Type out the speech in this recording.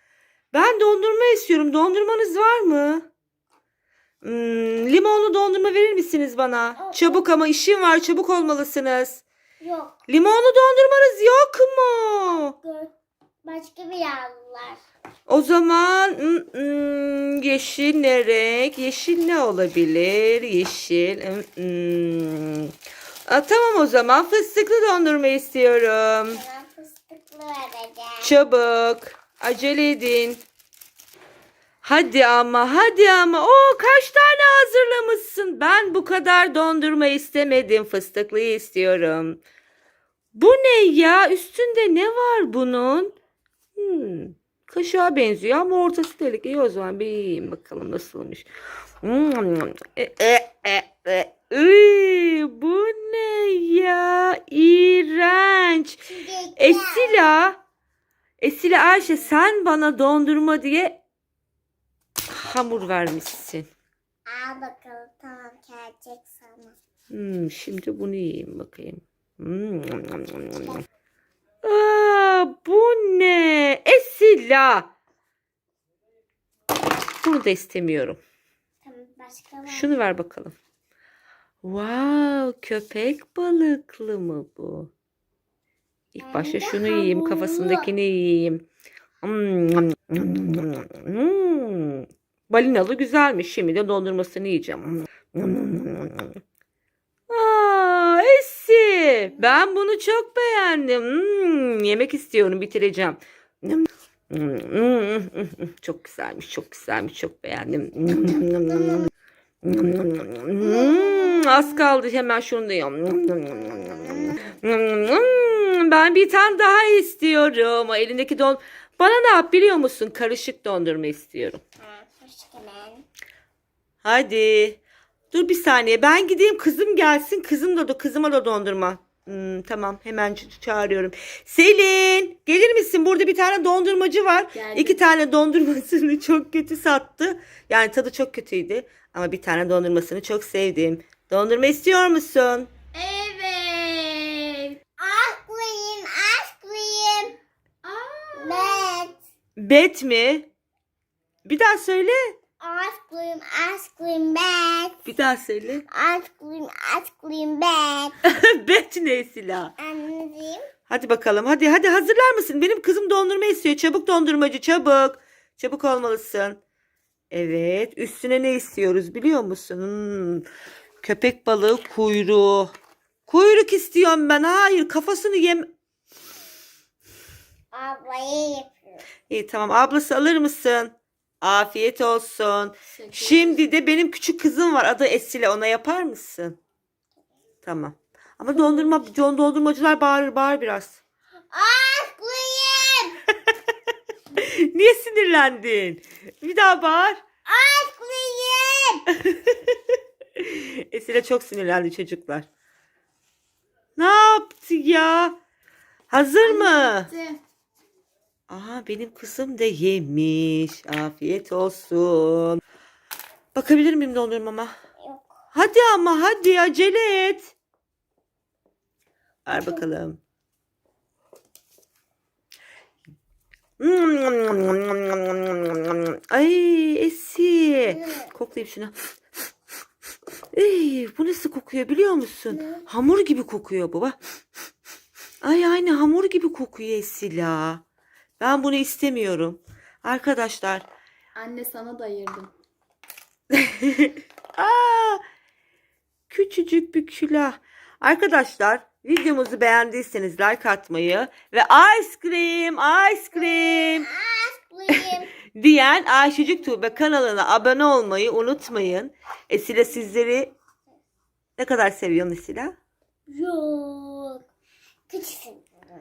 Ben dondurma istiyorum. Dondurmanız var mı? Hmm, limonlu dondurma verir misiniz bana? Çabuk ama işim var. Çabuk olmalısınız. Yok. Limonlu dondurmanız yok mu? Başka bir yavrular. O zaman hmm, hmm, yeşil ne renk? Yeşil ne olabilir? Yeşil. hmm, hmm. Aa, tamam o zaman fıstıklı dondurma istiyorum. Sana fıstıklı vereceğim. Çabuk. Acele edin. Hadi ama hadi ama. O kaç tane hazırlamışsın? Ben bu kadar dondurma istemedim. Fıstıklıyı istiyorum. Bu ne ya? Üstünde ne var bunun? Hmm, kaşığa benziyor ama ortası delik. İyi o zaman bir yiyeyim bakalım nasılmış. Hmm, e, e, e, e. Iy, bu ne ya? İğrenç. Esila, Esila Ayşe sen bana dondurma diye hamur vermişsin. Al bakalım tamam gelecek sana. Hmm, şimdi bunu yiyeyim bakayım. Hmm. Bu ne? Esila. Bunu da istemiyorum. Tamam başka var. Şunu ver bakalım. Wow, köpek balıklı mı bu? İlk Hem başta şunu yiyeyim, hamurlu. kafasındakini yiyeyim. Hmm. Hmm. Balinalı güzelmiş. Şimdi de dondurmasını yiyeceğim. Aa, Esi, ben bunu çok beğendim. Hmm, yemek istiyorum, bitireceğim. Çok güzelmiş, çok güzelmiş, çok beğendim. Hmm, az kaldı hemen şunu da yiyorum. Ben bir tane daha istiyorum. O elindeki don... Bana ne yap biliyor musun? Karışık dondurma istiyorum. Ha. Hadi. Dur bir saniye. Ben gideyim kızım gelsin. Kızım da, da kızıma da dondurma. Hmm, tamam hemen çağırıyorum. Selin gelir misin? Burada bir tane dondurmacı var. Geldim. İki tane dondurmasını çok kötü sattı. Yani tadı çok kötüydü. Ama bir tane dondurmasını çok sevdim. Dondurma istiyor musun? Evet. Aşklayım. Aa, Bet. Bet mi? Bir daha söyle. Aşklayım aşklayım bet. Bir daha söyle. Aşklayım aşklayım bet. Bet ne silah? Anneciğim. Hadi bakalım. Hadi hadi hazırlar mısın? Benim kızım dondurma istiyor. Çabuk dondurmacı çabuk. Çabuk olmalısın. Evet. Üstüne ne istiyoruz biliyor musun? Hmm, Köpek balığı kuyruğu. Kuyruk istiyorum ben. Hayır kafasını yem... Ablayı yapıyor. İyi tamam. Ablası alır mısın? Afiyet olsun. teşekkür Şimdi de benim küçük kızım var. Adı Esile. Ona yapar mısın? Tamam. Ama dondurma, don- dondurmacılar bağırır bağır biraz. Aşklayım. Niye sinirlendin? Bir daha bağır. Aşklayım. Esile çok sinirlendi çocuklar. Ne yaptı ya? Hazır mı? Bitti. Aha benim kızım da yemiş. Afiyet olsun. Bakabilir miyim dondurmama? Yok. Hadi ama hadi acele et. Ver bakalım. Ay Esi. Koklayayım şunu. Ey, bu nasıl kokuyor biliyor musun? Hamur gibi kokuyor baba. Ay aynı hamur gibi kokuyor Esila. Ben bunu istemiyorum. Arkadaşlar. Anne sana da ayırdım. Aa, küçücük bir külah. Arkadaşlar videomuzu beğendiyseniz like atmayı ve ice cream, ice cream diyen Ayşecik Tuğbe kanalına abone olmayı unutmayın. Esile sizleri ne kadar seviyorsun Esila? Yok. Küçüksün.